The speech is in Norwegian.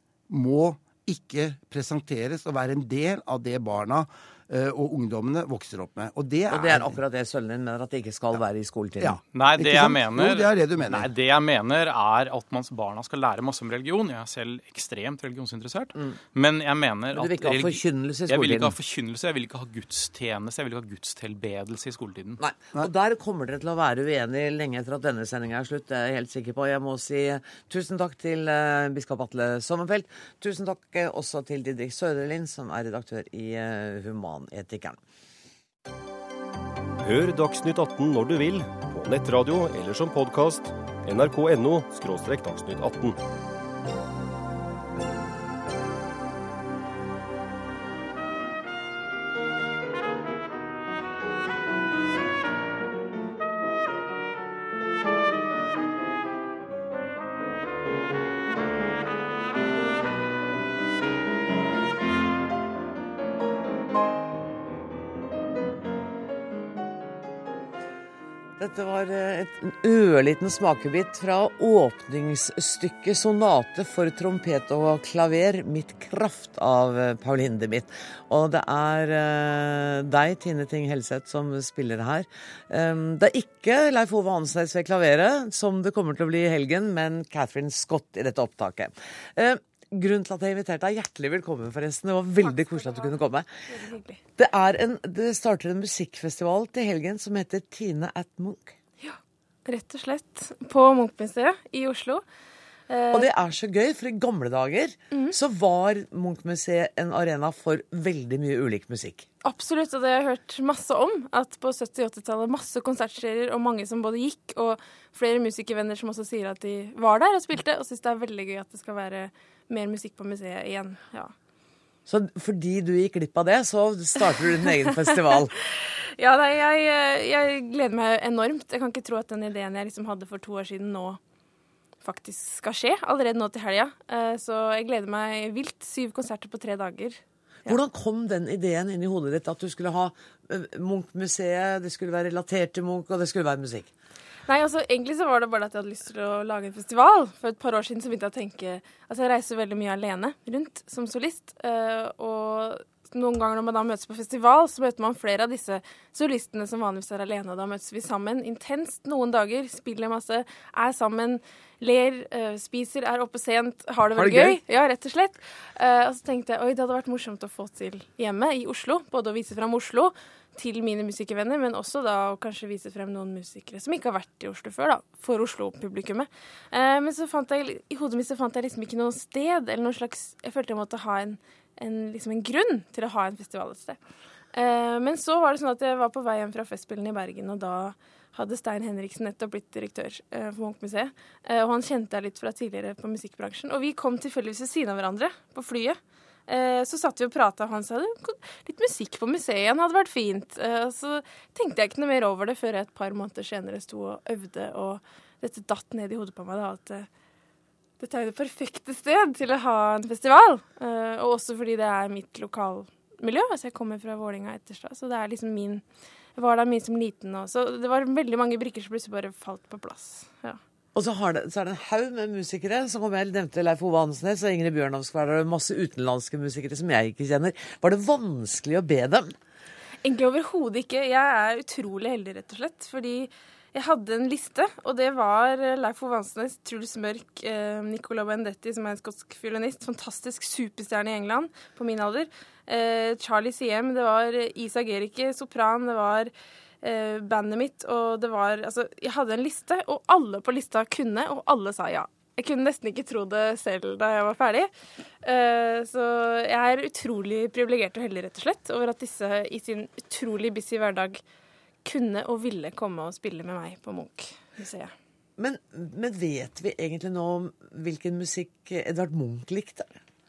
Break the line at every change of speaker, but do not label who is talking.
må ikke presenteres og være en del av det barna Eh, og ungdommene vokser opp med.
Og det er, og det er akkurat det Sølvlin mener, at det ikke skal være i skoletiden? Ja.
Nei, det jeg mener,
jo, det er det du mener.
Nei, det jeg mener er at man, barna skal lære masse om religion. Jeg er selv ekstremt religionsinteressert. Mm. Men jeg mener
at Du vil ikke ha forkynnelse i skoletiden?
Jeg vil ikke ha forkynnelse, jeg vil ikke ha gudstjeneste, jeg vil ikke ha gudstilbedelse i skoletiden.
Nei, og der kommer dere til å være uenige lenge etter at denne sendinga er slutt, det er jeg helt sikker på. Jeg må si tusen takk til uh, biskop Atle Sommerfelt. Tusen takk uh, også til Didrik Søderlind, som er redaktør i uh, Human humanetikeren.
Hør Dagsnytt 18 når du vil, på nettradio eller som podkast. nrk.no – dagsnytt 18.
Dette var et en ørliten smakebit fra åpningsstykket 'Sonate for trompet og klaver', 'Mitt kraft' av Paulinde Pauline de Mitt. Og det er uh, deg, Tine Ting Helseth, som spiller det her. Um, det er ikke Leif Ove Hansnes ved klaveret, som det kommer til å bli i helgen, men Catherine Scott i dette opptaket. Grunnen til at jeg inviterte deg. Hjertelig velkommen, forresten. Det var veldig koselig at du kunne komme. Det, en, det starter en musikkfestival til helgen som heter Tine at Munch.
Ja, rett og slett. På Munch-museet i Oslo.
Og det er så gøy, for i gamle dager mm. så var Munch-museet en arena for veldig mye ulik musikk.
Absolutt, og det har jeg hørt masse om. At på 70- og 80-tallet masse konsertserier og mange som både gikk, og flere musikervenner som også sier at de var der og spilte, og syns det er veldig gøy at det skal være mer musikk på museet igjen. ja.
Så fordi du gikk glipp av det, så starter du din egen festival?
ja, nei, jeg, jeg, gleder meg enormt. Jeg kan ikke tro at den ideen jeg liksom hadde for to år siden nå faktisk skal skje. Allerede nå til helga. Eh, så jeg gleder meg vilt. Syv konserter på tre dager.
Ja. Hvordan kom den ideen inn i hodet ditt at du skulle ha eh, Munch-museet, det skulle være relatert til Munch, og det skulle være musikk?
Nei, altså Egentlig så var det bare at jeg hadde lyst til å lage en festival. For et par år siden så begynte jeg å tenke Altså jeg reiser veldig mye alene rundt som solist. Uh, og noen ganger når man da møtes på festival, så møter man flere av disse solistene som vanligvis er alene. Og da møtes vi sammen intenst noen dager, spiller masse, er sammen, ler, uh, spiser, er oppe sent, har det veldig gøy. Ja, rett og slett. Uh, og så tenkte jeg oi, det hadde vært morsomt å få til hjemme i Oslo. Både å vise fram Oslo til mine musikervenner, men også da å kanskje vise frem noen musikere som ikke har vært i Oslo før, da, for Oslo-publikummet. Eh, men så fant jeg, i hodet mitt så fant jeg liksom ikke noe sted, eller noen slags Jeg følte jeg måtte ha en, en, liksom en grunn til å ha en festival et sted. Eh, men så var det sånn at jeg var på vei hjem fra Festspillene i Bergen, og da hadde Stein Henriksen nettopp blitt direktør eh, for Munch-museet. Eh, og han kjente jeg litt fra tidligere på musikkbransjen. Og vi kom tilfeldigvis ved siden av hverandre på flyet. Eh, så satt vi og prata, og han sa litt musikk på museet igjen hadde vært fint. Eh, så tenkte jeg ikke noe mer over det før jeg et par måneder senere sto og øvde, og dette datt ned i hodet på meg da, at eh, dette er jo det perfekte sted til å ha en festival. Og også fordi det er mitt lokalmiljø. Altså jeg kommer fra Vålinga Etterstad, så det er liksom min Jeg var der mye som liten òg, så det var veldig mange brikker som plutselig bare falt på plass. Ja.
Og så, det, så er det en haug med musikere, som om jeg nevnte Leif Ove Hansnes og Ingrid Bjørnovskvær og masse utenlandske musikere som jeg ikke kjenner. Var det vanskelig å be dem?
Egentlig overhodet ikke. Jeg er utrolig heldig, rett og slett. Fordi jeg hadde en liste, og det var Leif Ove Hansnes, Truls Mørk, eh, Nicola Bendetti, som er en skotsk fiolinist, fantastisk superstjerne i England på min alder. Eh, Charlie Siem, det var Isa Gerike, sopran, det var eh, bandet mitt, og det var Altså, jeg hadde en liste, og alle på lista kunne, og alle sa ja. Jeg kunne nesten ikke tro det selv da jeg var ferdig. Eh, så jeg er utrolig privilegert og heldig, rett og slett, over at disse i sin utrolig busy hverdag kunne og ville komme og spille med meg på Munch-museet.
Men, men, vet vi egentlig nå hvilken musikk Edvard Munch likte?